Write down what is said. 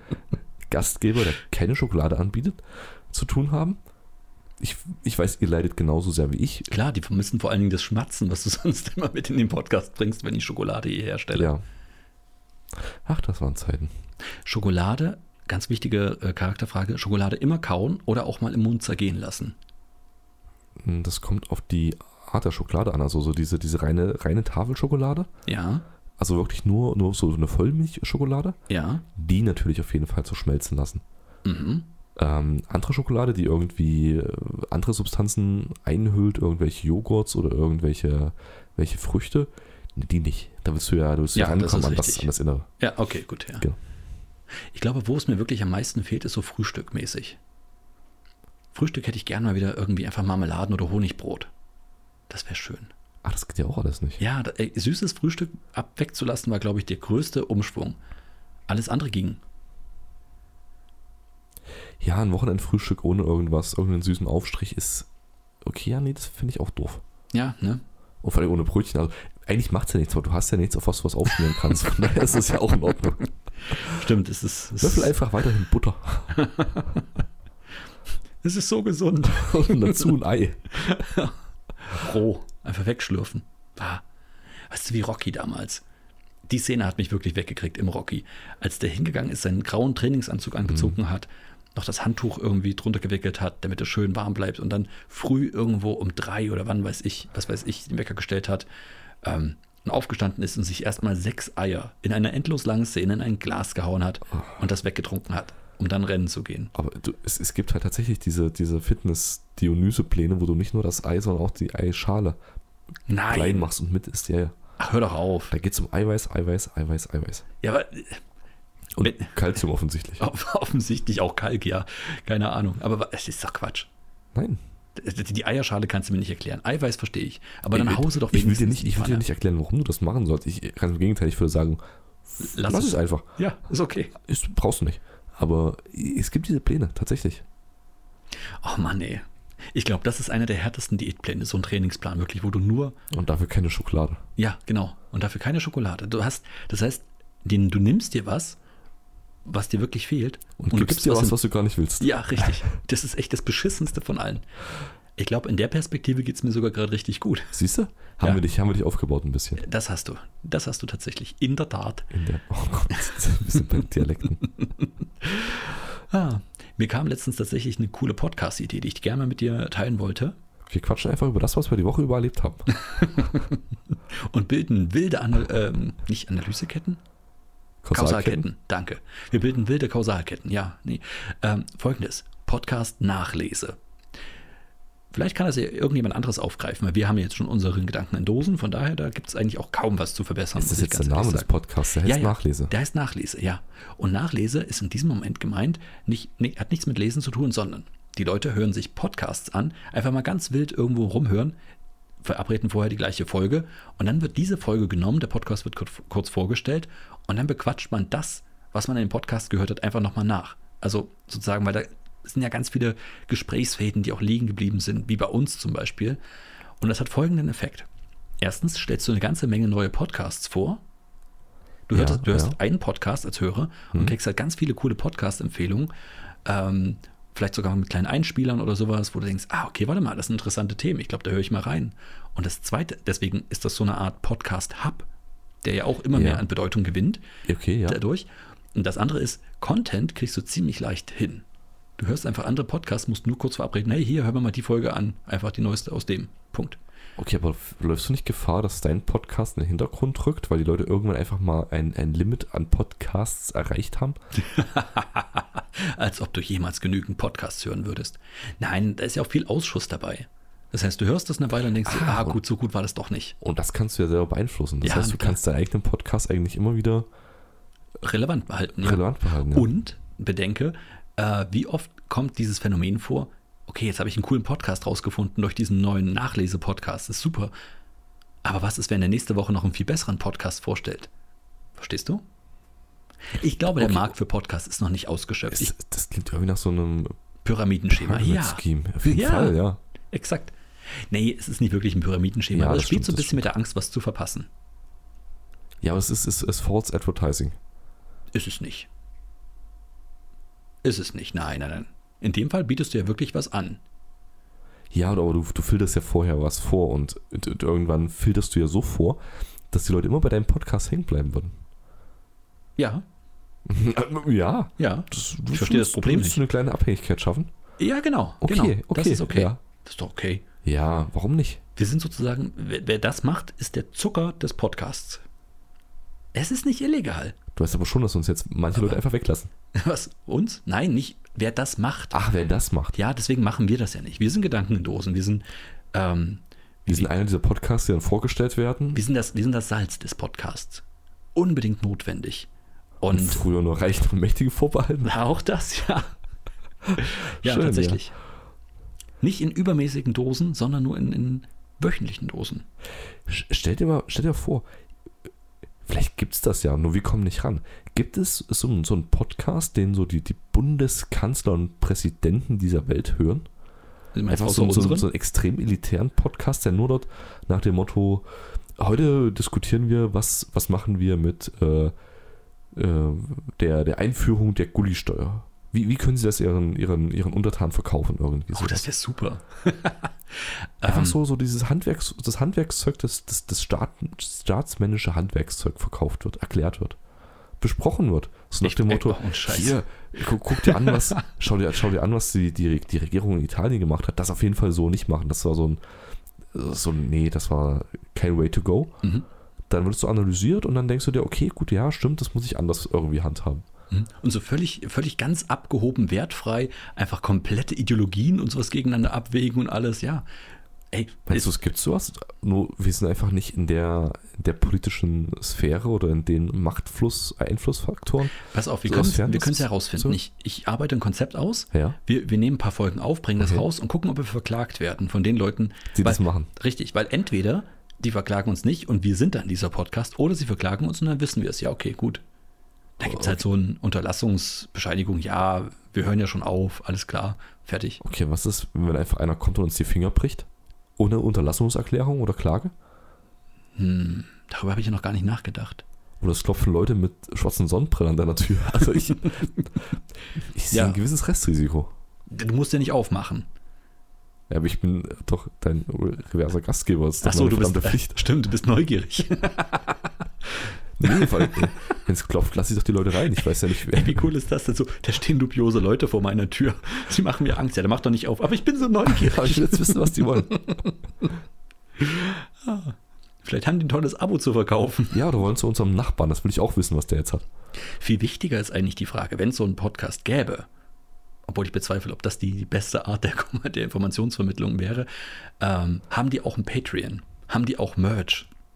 Gastgeber, der keine Schokolade anbietet, zu tun haben. Ich, ich weiß, ihr leidet genauso sehr wie ich. Klar, die vermissen vor allen Dingen das Schmatzen, was du sonst immer mit in den Podcast bringst, wenn ich Schokolade hier herstelle. Ja. Ach, das waren Zeiten. Schokolade, ganz wichtige äh, Charakterfrage, Schokolade immer kauen oder auch mal im Mund zergehen lassen. Hm, Das kommt auf die Art der Schokolade an, also so diese, diese reine, reine Tafelschokolade. Ja, Also wirklich nur, nur so eine Vollmilchschokolade, ja. die natürlich auf jeden Fall zu schmelzen lassen. Mhm. Ähm, andere Schokolade, die irgendwie äh, andere Substanzen einhüllt, irgendwelche Joghurts oder irgendwelche welche Früchte, die nicht. Da willst du ja, da willst du Ja, das ist an, das, richtig. an das Innere. Ja, okay, gut. Ja. Genau. Ich glaube, wo es mir wirklich am meisten fehlt, ist so frühstückmäßig. Frühstück hätte ich gerne mal wieder irgendwie einfach Marmeladen oder Honigbrot. Das wäre schön. Ah, das geht ja auch alles nicht. Ja, da, ey, süßes Frühstück ab wegzulassen war, glaube ich, der größte Umschwung. Alles andere ging. Ja, ein Wochenendfrühstück ohne irgendwas, irgendeinen süßen Aufstrich ist okay, ja, nee, das finde ich auch doof. Ja, ne? Und vor allem ohne Brötchen. Also, eigentlich macht es ja nichts, aber du hast ja nichts, auf was du was aufschmieren kannst. Von daher ist das ja auch in Ordnung. Stimmt, es ist, es, Löffel einfach weiterhin Butter es ist so gesund. und dazu ein Ei. Roh. Einfach wegschlürfen. Ah. Weißt du, wie Rocky damals? Die Szene hat mich wirklich weggekriegt im Rocky. Als der hingegangen ist, seinen grauen Trainingsanzug angezogen hat, noch das Handtuch irgendwie drunter gewickelt hat, damit es schön warm bleibt und dann früh irgendwo um drei oder wann weiß ich, was weiß ich, den Wecker gestellt hat ähm, und aufgestanden ist und sich erstmal sechs Eier in einer endlos langen Szene in ein Glas gehauen hat und das weggetrunken hat, um dann rennen zu gehen. Aber du, es, es gibt halt tatsächlich diese, diese Fitness-Dionyse-Pläne, wo du nicht nur das Ei, sondern auch die Eischale klein Nein, machst und mit isst. Ja, ja. Ach, hör doch auf. Da geht es um Eiweiß, Eiweiß, Eiweiß, Eiweiß. Ja, aber Und Wenn- Kalzium offensichtlich. Off- Offensichtlich auch Kalk, ja. Keine Ahnung. Aber wa- es ist doch Quatsch. Nein. Die die Eierschale kannst du mir nicht erklären. Eiweiß verstehe ich. Aber Ich- dann hause doch ich will dir wenigstens nicht, in die Ich will dir Pfanne. nicht erklären, warum du das machen sollst. Ich, ganz im Gegenteil, ich würde sagen, lass, Lass es es. einfach. Ja, ist okay. Ist, brauchst du nicht. Aber es gibt diese Pläne, tatsächlich. Oh Mann, ey. Ich glaube, das ist einer der härtesten Diätpläne, so ein Trainingsplan, wirklich, wo du nur. Und dafür keine Schokolade. Ja, genau. Und dafür keine Schokolade. Du hast, das heißt, den, du nimmst dir was, was dir wirklich fehlt. Und, du gibst dir was, in- was du gar nicht willst. Ja, richtig. Das ist echt das Beschissenste von allen. Ich glaube, in der Perspektive geht es mir sogar gerade richtig gut. Siehst du? Haben, Ja. wir dich, haben wir dich aufgebaut ein bisschen. Das hast du. Das hast du tatsächlich. In der Tat. In der, oh Gott, wir sind bei Dialekten. Ah, mir kam letztens tatsächlich eine coole Podcast-Idee, die ich gerne mal mit dir teilen wollte Wir quatschen einfach über das, was wir die Woche über erlebt haben. und bilden wilde, Anal ähm, nicht Analyseketten? Kausalketten, danke. Wir bilden wilde Kausalketten, ja, nee. Ähm, Folgendes, Podcast-Nachlese. Vielleicht kann das ja irgendjemand anderes aufgreifen, weil wir haben jetzt schon unsere Gedanken in Dosen, von daher, da gibt es eigentlich auch kaum was zu verbessern. Ist das muss ich jetzt der ganz Name ehrlich des sagen. Podcasts? Der heißt ja, ja. Nachlese. Der heißt Nachlese, ja. Und Nachlese ist in diesem Moment gemeint, nicht, nee, hat nichts mit Lesen zu tun, sondern die Leute hören sich Podcasts an, einfach mal ganz wild irgendwo rumhören, verabreden vorher die gleiche Folge und dann wird diese Folge genommen, der Podcast wird kurz, kurz vorgestellt und dann bequatscht man das, was man in dem Podcast gehört hat, einfach nochmal nach. Also sozusagen, weil da sind ja ganz viele Gesprächsfäden, die auch liegen geblieben sind, wie bei uns zum Beispiel. Und das hat folgenden Effekt. Erstens stellst du eine ganze Menge neue Podcasts vor, Du, Ja, hörst, du hörst ja. Mhm. einen Podcast als Hörer und kriegst halt ganz viele coole Podcast-Empfehlungen. Ähm, vielleicht sogar mit kleinen Einspielern oder sowas, wo du denkst, ah, okay, warte mal, das sind interessante Themen. Ich glaube, da höre ich mal rein. Und das Zweite, deswegen ist das so eine Art Podcast-Hub, der ja auch immer Ja. mehr an Bedeutung gewinnt Okay, ja. dadurch. Und das andere ist, Content kriegst du ziemlich leicht hin. Du hörst einfach andere Podcasts, musst nur kurz verabreden, hey, hier, hör mir mal die Folge an. Einfach die neueste aus dem. Punkt. Okay, aber f- läufst du nicht Gefahr, dass dein Podcast in den Hintergrund rückt, weil die Leute irgendwann einfach mal ein, ein Limit an Podcasts erreicht haben? Als ob du jemals genügend Podcasts hören würdest. Nein, da ist ja auch viel Ausschuss dabei. Das heißt, du hörst das eine Weile und denkst, dir, ah, gut, so gut war das doch nicht. Und das kannst du ja selber beeinflussen. Das Ja, heißt, du na klar. kannst deinen eigenen Podcast eigentlich immer wieder Relevant behalten. ja. relevant behalten. Ja. Und bedenke, äh, wie oft kommt dieses Phänomen vor? Okay, jetzt habe ich einen coolen Podcast rausgefunden durch diesen neuen Nachlese-Podcast. Ist super. Aber was ist, wenn der nächste Woche noch einen viel besseren Podcast vorstellt? Verstehst du? Ich glaube, der Okay. Markt für Podcasts ist noch nicht ausgeschöpft. Ich, das, das klingt irgendwie nach so einem Pyramidenschema. Ja, Pyramid-Scheme. Auf jeden Ja. Fall, ja. exakt. Nee, es ist nicht wirklich ein Pyramidenschema. Ja, aber das es spielt so ein stimmt, das bisschen mit der Angst, was zu verpassen. Ja, aber es ist, es ist False Advertising. Ist es nicht. Ist es nicht. Nein, nein, nein. In dem Fall bietest du ja wirklich was an. Ja, aber du, du filterst ja vorher was vor und, und, und irgendwann filterst du ja so vor, dass die Leute immer bei deinem Podcast hängen bleiben würden. Ja, Ja. ja. Das, verstehe das Du Problem willst nicht. eine kleine Abhängigkeit schaffen. Ja, genau. Okay, genau. okay, Das ist okay. ja. Das ist doch okay. Ja, warum nicht? Wir sind sozusagen, wer, wer das macht, ist der Zucker des Podcasts. Es ist nicht illegal. Du weißt aber schon, dass uns jetzt manche Leute einfach weglassen. Was? Uns? Nein, nicht. Wer das macht. Ach, wer das macht. Ja, deswegen machen wir das ja nicht. Wir sind Gedankendosen. Wir sind, ähm, Wir sind einer dieser Podcasts, die dann vorgestellt werden. wir sind, das, wir sind das Salz des Podcasts. Unbedingt notwendig. Und Früher nur Reichen und Mächtigen vorbehalten. auch das, ja. ja, Schön, tatsächlich. Nicht in übermäßigen Dosen, sondern nur in, in wöchentlichen Dosen. Sch- Stell dir mal, stell dir vor, vielleicht gibt es das ja, nur wir kommen nicht ran. Gibt es so, einen- so einen Podcast, den so die, die Bundeskanzler und Präsidenten dieser Welt hören? Ich meine, Einfach außer so, so, unseren. so einen extrem elitären Podcast, der nur dort nach dem Motto, heute diskutieren wir, was, was machen wir mit äh, äh, der, der Einführung der Gullisteuer. Wie, wie können sie das ihren, ihren, ihren Untertanen verkaufen irgendwie? Oh, das wäre super. Einfach Ähm, so, so dieses Handwerks, das Handwerkszeug, das, das, das Staat, staatsmännische Handwerkszeug verkauft wird, erklärt wird, besprochen wird. So nach Echt? dem Ey, Motto, oh, ein Scheiß. hier, guck, guck dir an, was, schau dir, schau dir an, was die, die, die Regierung in Italien gemacht hat. Das auf jeden Fall so nicht machen. Das war so ein, so ein, nee, das war kein way to go. Mhm. Dann wirst du analysiert und dann denkst du dir, okay, gut, ja, stimmt, das muss ich anders irgendwie handhaben. Hm? Und so völlig, völlig ganz abgehoben, wertfrei, einfach komplette Ideologien und sowas gegeneinander abwägen und alles, ja. Ey, Meinst du, es gibt sowas? Nur wir sind einfach nicht in der, in der politischen Sphäre oder in den Machtfluss, Einflussfaktoren. pass auf, wir so können aus Fernsehen- es herausfinden. so? Ich, ich arbeite ein Konzept aus, Ja, wir, wir nehmen ein paar Folgen auf, bringen das Okay. raus und gucken, ob wir verklagt werden von den Leuten. die weil, das machen. richtig, weil entweder die verklagen uns nicht und wir sind dann dieser Podcast, oder sie verklagen uns und dann wissen wir es. Ja, okay, gut. Da gibt es Oh. halt so eine Unterlassungsbescheinigung, ja, wir hören ja schon auf, alles klar, fertig. Okay, was ist, wenn einfach einer kommt und uns die Finger bricht? Ohne Unterlassungserklärung oder Klage? Hm, darüber habe ich ja noch gar nicht nachgedacht. Oder es klopfen Leute mit schwarzen Sonnenbrillen an deiner Tür? Also ich, ich sehe Ja. ein gewisses Restrisiko. Du musst ja nicht aufmachen. Ja, aber ich bin doch dein reverser Gastgeber. Das ist doch Ach so, meine du bist verdammte Pflicht. Stimmt, du bist neugierig. Nee, weil, wenn es klopft, lass ich doch die Leute rein. Ich weiß ja nicht, wer. Wie cool ist das denn so? Da stehen dubiose Leute vor meiner Tür. Sie machen mir Angst. Ja, der macht doch nicht auf. Aber ich bin so Aber ich will neugierig. jetzt wissen, was die wollen. Vielleicht haben die ein tolles Abo zu verkaufen. Ja, oder wollen zu unserem Nachbarn? Das will ich auch wissen, was der jetzt hat. Viel wichtiger ist eigentlich die Frage, wenn es so einen Podcast gäbe, obwohl ich bezweifle, ob das die, die beste Art der, der Informationsvermittlung wäre, ähm, haben die auch ein Patreon? Haben die auch Merch?